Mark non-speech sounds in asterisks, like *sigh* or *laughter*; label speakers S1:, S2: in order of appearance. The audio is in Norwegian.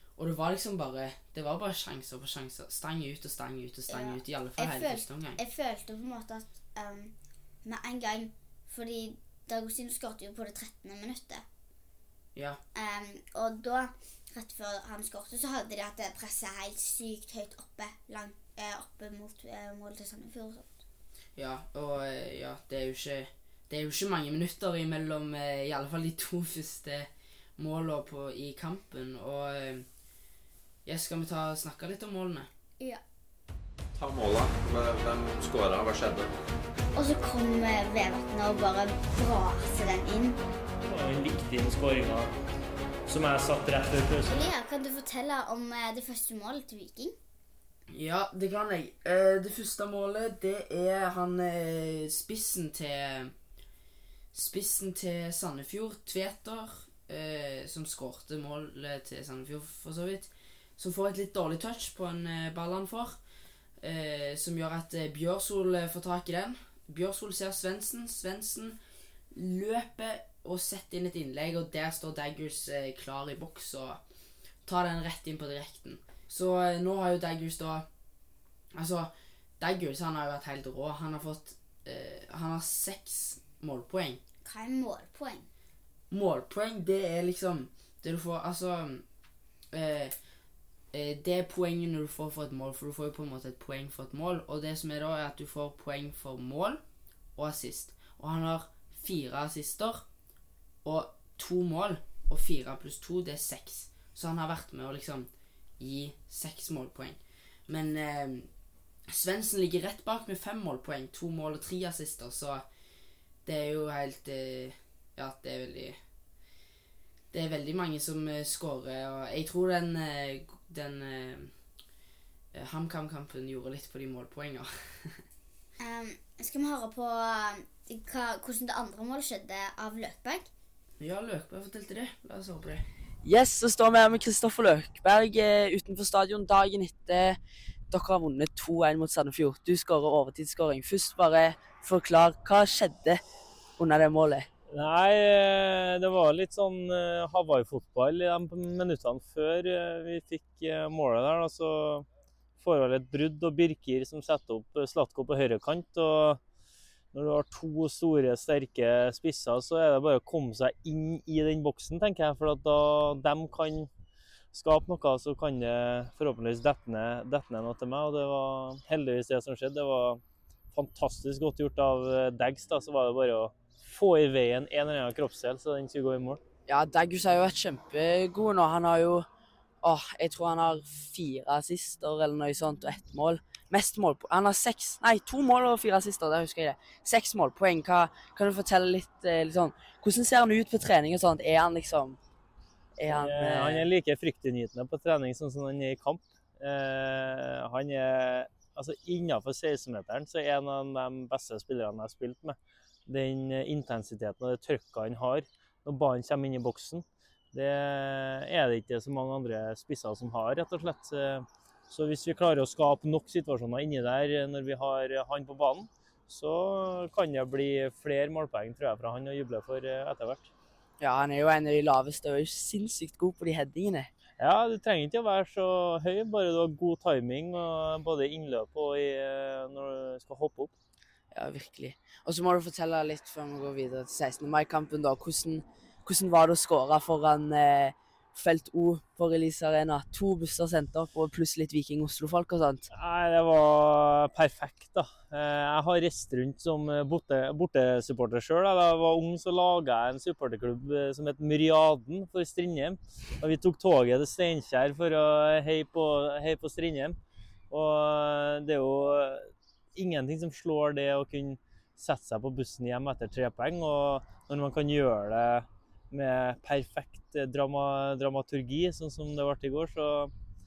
S1: Og det var liksom bare Det var bare sjanser på sjanser. Stang ut og stang ut og stang ut. I alle fall
S2: Jeg
S1: hele første omgang.
S2: Jeg følte på en måte at um, med en gang Fordi Dagostin skåret jo på det 13. minuttet.
S1: Ja.
S2: Um, og da, rett før han skåret, så hadde de hatt det presset helt sykt høyt oppe, langt, eh, oppe mot eh, målet til Sandefjord.
S1: Ja, og eh, ja, det er jo ikke Det er jo ikke mange minutter imellom eh, i alle fall de to *laughs* første målene på, i kampen. Og eh, ja, skal vi ta snakke litt om målene?
S2: Ja.
S3: Ta måla. Hvem skåra? Hva skjedde?
S2: Og så kom eh, Vevatnet og bare braser den inn.
S4: Det var en viktig skåring som jeg satt rett før pause.
S2: Ja, kan du fortelle om det første målet til Viking?
S1: Ja, det kan jeg. Eh, det første målet, det er han spissen til Spissen til Sandefjord, Tveter, eh, som skårte målet til Sandefjord, for så vidt. Som får et litt dårlig touch på en eh, ball han får. Eh, som gjør at eh, Bjørsol eh, får tak i den. Bjørsol ser Svendsen. Svendsen løper og setter inn et innlegg, og der står Daggers eh, klar i boks og tar den rett inn på direkten. Så nå har jo Daggers da Altså, Daggers han har jo vært helt rå. Han har fått Han har seks målpoeng.
S2: Hva er målpoeng?
S1: Målpoeng, det er liksom det du får Altså eh, eh, Det er poengene du får for et mål, for du får jo på en måte et poeng for et mål. Og det som er da, er at du får poeng for mål og assist. Og han har fire assister og to mål. Og fire pluss to, det er seks. Så han har vært med å liksom gi seks målpoeng. Men eh, Svendsen ligger rett bak med fem målpoeng. To mål og tre assister, så det er jo helt eh, Ja, det er veldig Det er veldig mange som uh, scorer, og jeg tror den eh, den eh, HamKam-kampen gjorde litt på de målpoengene. *laughs*
S2: Um, skal vi høre på eh, hva, hvordan det andre målet skjedde av Løkberg?
S1: ja, Løkberg fortalte det. La oss høre på det.
S5: Yes, så står vi her med Kristoffer Løkberg eh, utenfor stadion dagen etter dere har vunnet 2-1 mot Sandefjord. Du skårer overtidsskåring. Først bare forklar, hva skjedde under det målet?
S4: Nei, eh, det var litt sånn eh, Hawaii-fotball i de minuttene før eh, vi fikk målet der. Da, så får vel et brudd og Birkir som setter opp Slatko på høyrekant. og Når du har to store, sterke spisser, så er det bare å komme seg inn i den boksen, tenker jeg. For da de kan skape noe, så kan det forhåpentligvis dette ned, dette ned noe til meg. Og det var heldigvis det som skjedde. Det var fantastisk godt gjort av eh, Dags. da, Så var det bare å få i veien en eller annen kroppsdel så den skulle gå i mål.
S5: Ja, Daggus har jo vært kjempegod nå. Han har jo Åh, jeg tror han har fire assister eller noe sånt og ett mål. Mest målpoeng Han har seks Nei, to mål og fire assister, det husker jeg det. Seks målpoeng. Hva, kan du fortelle litt, eh, litt sånn Hvordan ser han ut på trening og sånt? Er han liksom Er han
S4: Eh, Han er like fryktinngytende på trening som han er i kamp. Eh, han er altså Innenfor 16-meteren så er han en av de beste spillerne jeg har spilt med. Den eh, intensiteten og det trøkket han har når ballen kommer inn i boksen, det er det ikke så mange andre spisser som har, rett og slett. Eh, Så hvis vi klarer å skape nok situasjoner inni der eh, når vi har han på banen, så kan det bli flere målpoeng tror jeg, fra han å juble for etter hvert.
S5: Ja, han er jo en av de laveste og er jo sinnssykt god på de headingene.
S4: Ja, du trenger ikke å være så høy, bare du har god timing både i innløp og i, eh, når du skal hoppe opp.
S5: Ja, virkelig. Og så må du fortelle litt før vi går videre til 16. mai-kampen, da. Hvordan, hvordan var det å skåre foran eh, felt O på Release Arena? To busser sendt opp, og pluss litt Viking Oslo-folk og sånt.
S4: Nei, det var perfekt, da. Eh, Jeg har reist rundt som borte, bortesupporter sjøl. Da jeg var ung, så laga jeg en supporterklubb eh, som het Myriaden for Strindheim. Og vi tok toget til Steinkjer for å heie på, hei på Strindheim. Og det er jo ingenting som slår det å kunne sette seg på bussen hjem etter tre poeng. Og når man kan gjøre det med perfekt eh, drama, dramaturgi, sånn som det ble i går, så